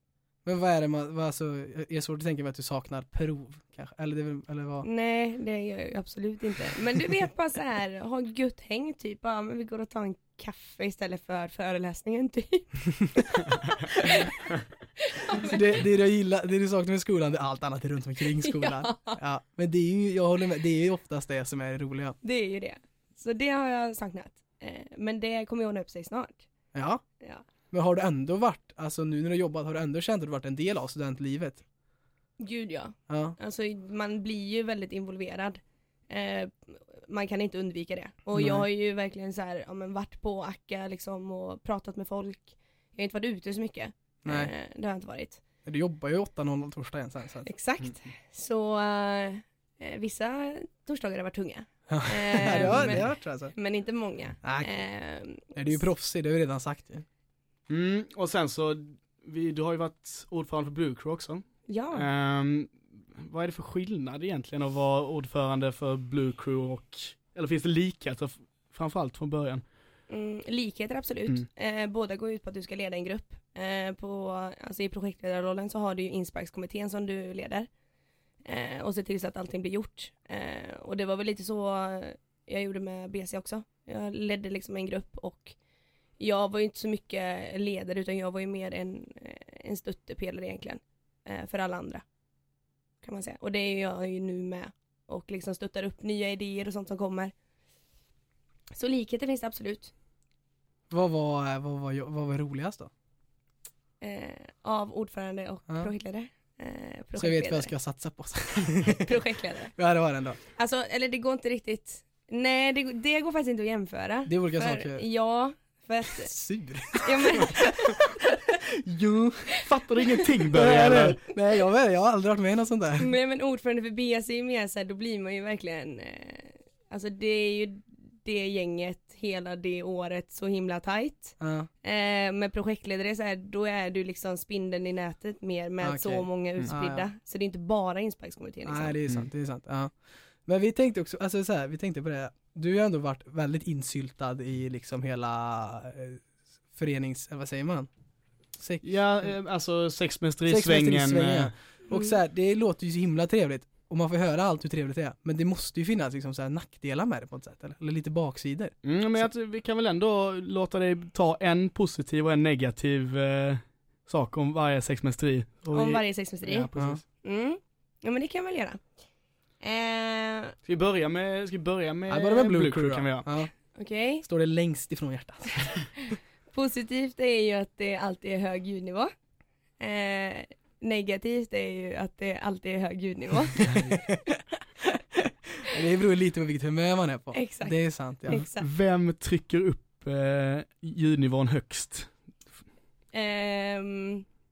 Men vad är det man, vad alltså, jag är svårt att tänka mig att du saknar prov kanske, eller, det, är väl- eller vad? Nej, det gör jag ju absolut inte. Men du vet bara så här, ha gött häng typ. Ja, men vi går och tar en kaffe istället för föreläsningen typ. Så det, det du gillar, det du saknar med skolan, det är allt annat runt omkring skolan. Ja. men det är ju, jag håller med, det är ju oftast det som är det roliga. Det är ju det. Så det har jag saknat. Eh, Men det kommer ju ordna upp sig snart. Ja. Ja. Men har du ändå varit, alltså nu när du har jobbat, har du ändå känt att du varit en del av studentlivet? Gud ja. Ja. Alltså man blir ju väldigt involverad. Eh, man kan inte undvika det. Och Nej. jag har ju verkligen så här, ja, men varit på Acka liksom och pratat med folk. Jag har inte varit ute så mycket. Nej. Eh, Eh, det har jag inte varit. Du jobbar ju 8.00 torsdag igen sen så att, Exakt. Så eh, vissa torsdagar har varit tunga. Ja. Eh, det har, det har men, jag hört alltså. men inte många. Nej, Eh, nej, du är ju proffsig, det har vi redan sagt ju. Mm, och sen så, vi, du har ju varit ordförande för Blue Crew också. ja. Ehm, vad är det för skillnad egentligen att vara ordförande för Blue Crew och, eller finns det likheter f- framförallt från början? Mm, likheter absolut. Eh, båda går ut på att du ska leda en grupp. Eh, på, alltså I projektledarrollen så har du ju insparkskommittén som du leder. Eh, och ser till så att allting blir gjort. Eh, och det var väl lite så jag gjorde med BC också. Jag ledde liksom en grupp och jag var ju inte så mycket ledare utan jag var ju mer en, eh, en stöttepelare egentligen. Eh, för alla andra. Kan man säga. Och det är jag ju nu med. Och liksom stöttar upp nya idéer och sånt som kommer. Så likheter finns det absolut. Vad var, vad var, vad var roligast då? eh, av ordförande och Ja. projektledare. Eh, projektledare. Så jag vet vad jag ska satsa på. projektledare. ja det var den då. Alltså, eller det går inte riktigt. Nej, det, det går faktiskt inte att jämföra. Det är olika för, saker. Ja, för att, Sur. ja men, Jo. Fattar du ingenting Börje Nej, eller? nej, nej jag, vet, jag har aldrig varit med i något sånt där. nej, men ordförande för BC är ju mer så här, då blir man ju verkligen, eh, alltså det är ju det gänget hela det året så himla tajt. Ja, Eh, med projektledare så här, då är du liksom spindeln i nätet mer med Ah, Okej. Ah, så många Mm. utspridda. Ja, ja. Så det är inte bara insparkskommittén liksom. nej det är Mm. sant, det är sant. Ja. Men vi tänkte också, alltså så här, vi tänkte på det, här. du har ju ändå varit väldigt insyltad i liksom hela eh, förenings, eh, vad säger man? Sek- Ja, eh, alltså sexmästerisvängen. Sexmästerisvängen. eh, ja. Och så här, det låter ju så himla trevligt och man får höra allt hur trevligt det är. Men det måste ju finnas liksom så här nackdelar med det på något sätt, eller, eller lite baksidor. Mm, men jag, tror- vi kan väl ändå låta dig ta en positiv och en negativ eh, sak om varje sexmästeri. Och Om vi- varje sexmästeri. Ja, precis. Mm. Ja men det kan jag väl göra. Eh, Ska vi börja med, ska vi börja med, Ja, bara med Blue, Crew kan vi göra. Ja. Okej. Står det längst ifrån hjärtat. Positivt är ju att det alltid är hög ljudnivå. Eh, negativt är ju att det alltid är hög ljudnivå. Det beror lite på vilket humör man är på. Exakt. Det är sant ja. Exakt. Vem trycker upp eh, ljudnivån högst? Ehm,